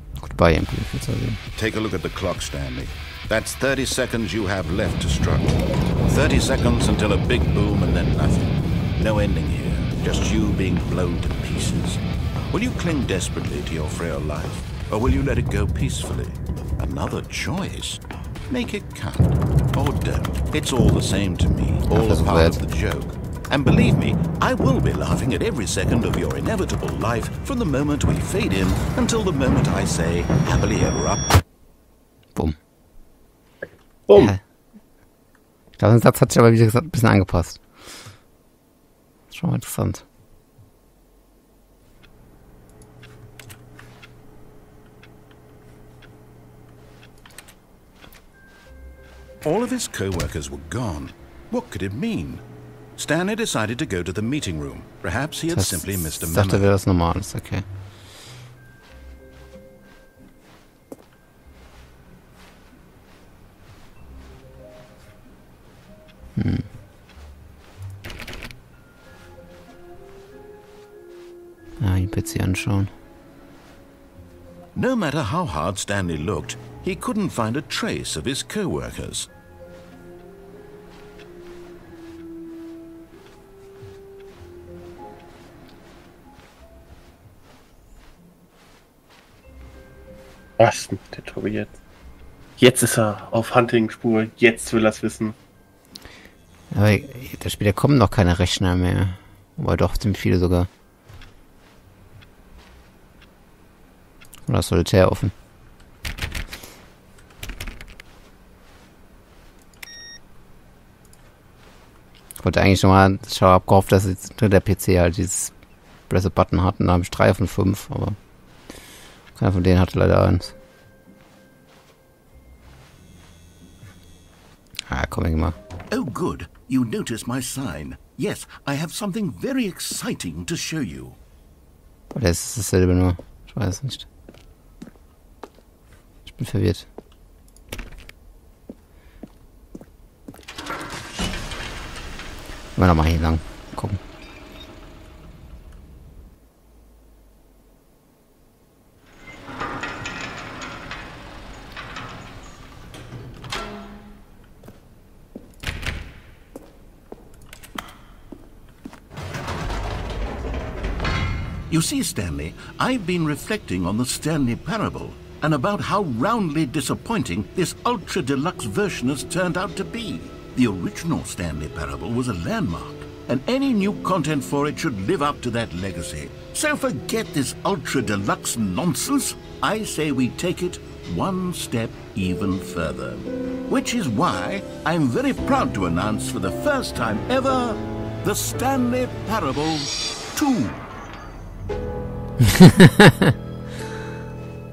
Goodbye, MP4. Take a look at the clock, Stanley. That's 30 seconds you have left to struggle. 30 seconds until a big boom and then nothing. No ending here, just you being blown to pieces. Will you cling desperately to your frail life, or will you let it go peacefully? Another choice. Make it count. Or don't. It's all the same to me. All a part weird. of the joke. And believe me, I will be laughing at every second of your inevitable life from the moment we fade in until the moment I say happily ever up. Bumm. Bumm. Ja. Ich glaube, den Satz hat sich aber, wie gesagt, ein bisschen angepasst. Ist schon mal interessant. All of his co-workers were gone. What could it mean? Stanley decided to go to the meeting room. Perhaps he had Das simply missed a ich dachte, memo. wäre das Normales, okay. How hard Stanley looked, he couldn't find a trace of his co-workers. Was mit der Tobi jetzt? Jetzt ist er auf Hunting-Spur, jetzt will er es wissen. Aber das Spiel, da kommen noch keine Rechner mehr. Wobei doch ziemlich viele sogar. Oder ist Solitär offen? Ich wollte eigentlich schon mal, ich habe gehofft, dass jetzt nur der PC halt dieses Press Button hat und da habe ich drei von fünf, aber keiner von denen hatte leider eins. Ah, komm, ich mal. Oh, good. You noticed my sign. Yes, I have something very exciting to show you. Oder ist es dasselbe nur? Ich weiß nicht. Bin verwirrt. Mal noch mal hier lang gucken. You see, Stanley, I've been reflecting on the Stanley Parable and about how roundly disappointing this ultra deluxe version has turned out to be. The original Stanley Parable was a landmark, and any new content for it should live up to that legacy. So forget this ultra deluxe nonsense. I say we take it one step even further. Which is why I'm very proud to announce for the first time ever the Stanley Parable 2.